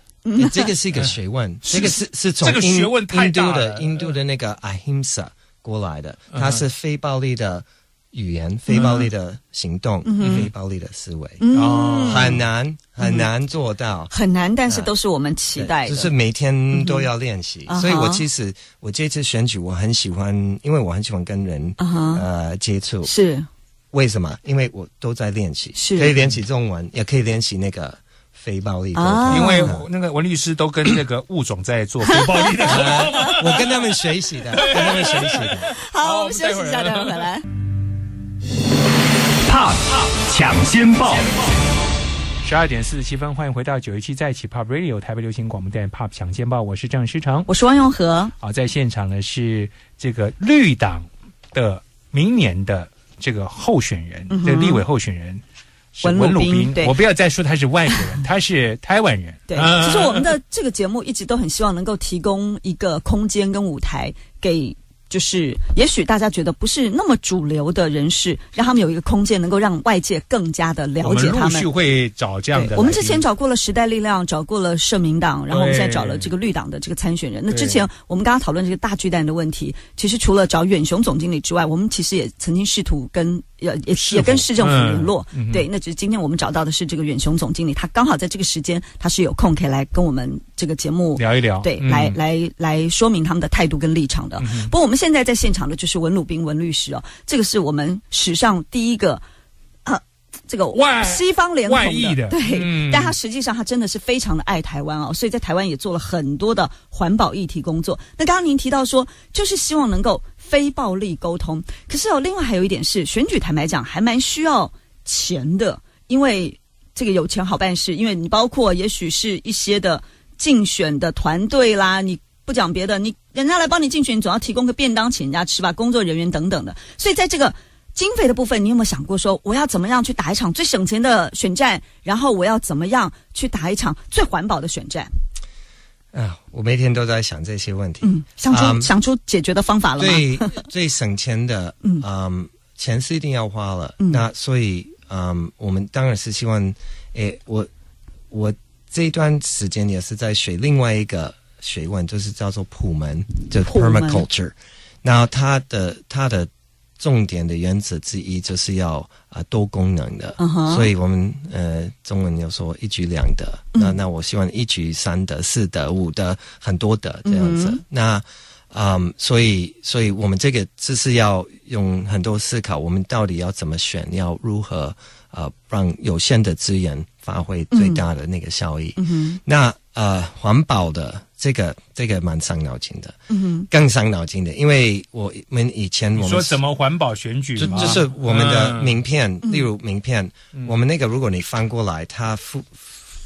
诶这个是一个学问，这个是是从这个印学问太印度的印度的那个 ahimsa 过来的，嗯它是非暴力的语言、非暴力的行动、嗯非暴力的思维，嗯。哦。很难很难做到。很难，但是都是我们期待的。对就是每天都要练习，嗯所以我其实我这次选举我很喜欢，因为我很喜欢跟人、呃接触。是。为什么？因为我都在练习，是。可以练习中文，也可以练习那个非暴力沟通。啊因为那个文律师都跟那个物种在做非暴力的沟通。我跟他们学习的，跟他们学习的。好，我们休息一下，我们待会儿待会儿回来。Pop 抢先报，十二点四十七分，欢迎回到九一七在一起 Pop Radio 台北流行广播电台 Pop 抢先报，我是郑诗成。我是汪永和，好，在现场呢是这个绿党的明年的这个候选人，嗯这个立委候选人是文鲁文鲁彬对彬。我不要再说他是外国人，他是台湾人。对，嗯其实我们的这个节目一直都很希望能够提供一个空间跟舞台给。就是，也许大家觉得不是那么主流的人士，让他们有一个空间，能够让外界更加的了解他们陆续。会找这样的我们之前找过了时代力量，找过了社民党，然后我们现在找了这个绿党的这个参选人。那之前我们刚刚讨论这个大巨蛋的问题，其实除了找远雄总经理之外，我们其实也曾经试图跟呃也也跟市政府嗯联络。嗯对，那只是今天我们找到的是这个远雄总经理，他刚好在这个时间他是有空可以来跟我们这个节目聊一聊，对，嗯来来来说明他们的态度跟立场的。不过我们现在在现场的就是文鲁斌文律师哦，这个是我们史上第一个。啊，这个外西方联的对，嗯但他实际上他真的是非常的爱台湾哦，所以在台湾也做了很多的环保议题工作。那刚刚您提到说，就是希望能够非暴力沟通，可是哦，另外还有一点是，选举坦白讲还蛮需要钱的，因为这个有钱好办事，因为你包括也许是一些的竞选的团队啦，你不讲别的，你人家来帮你竞选，你总要提供个便当请人家吃吧，工作人员等等的。所以在这个经费的部分，你有没有想过说，我要怎么样去打一场最省钱的选战，然后我要怎么样去打一场最环保的选战？啊，我每天都在想这些问题。嗯，想出、嗯想出解决的方法了吗？最最省钱的，嗯嗯，钱是一定要花了。嗯那所以，嗯，我们当然是希望，诶，我我这一段时间也是在学另外一个学问，就是叫做普门，就 permaculture。然后它的它的重点的原则之一就是要啊、呃多功能的。所以我们呃中文有说一举两得，那那我希望一举三得、四得、五得，很多得这样子。那嗯，所以所以我们这个就是要用很多思考，我们到底要怎么选，要如何呃让有限的资源发挥最大的那个效益。嗯，那呃环保的这个这个蛮伤脑筋的，嗯哼，更伤脑筋的，因为我们以前我们说什么环保选举吗？就就是我们的嗯。名片，例如名片，我们那个如果你翻过来，它负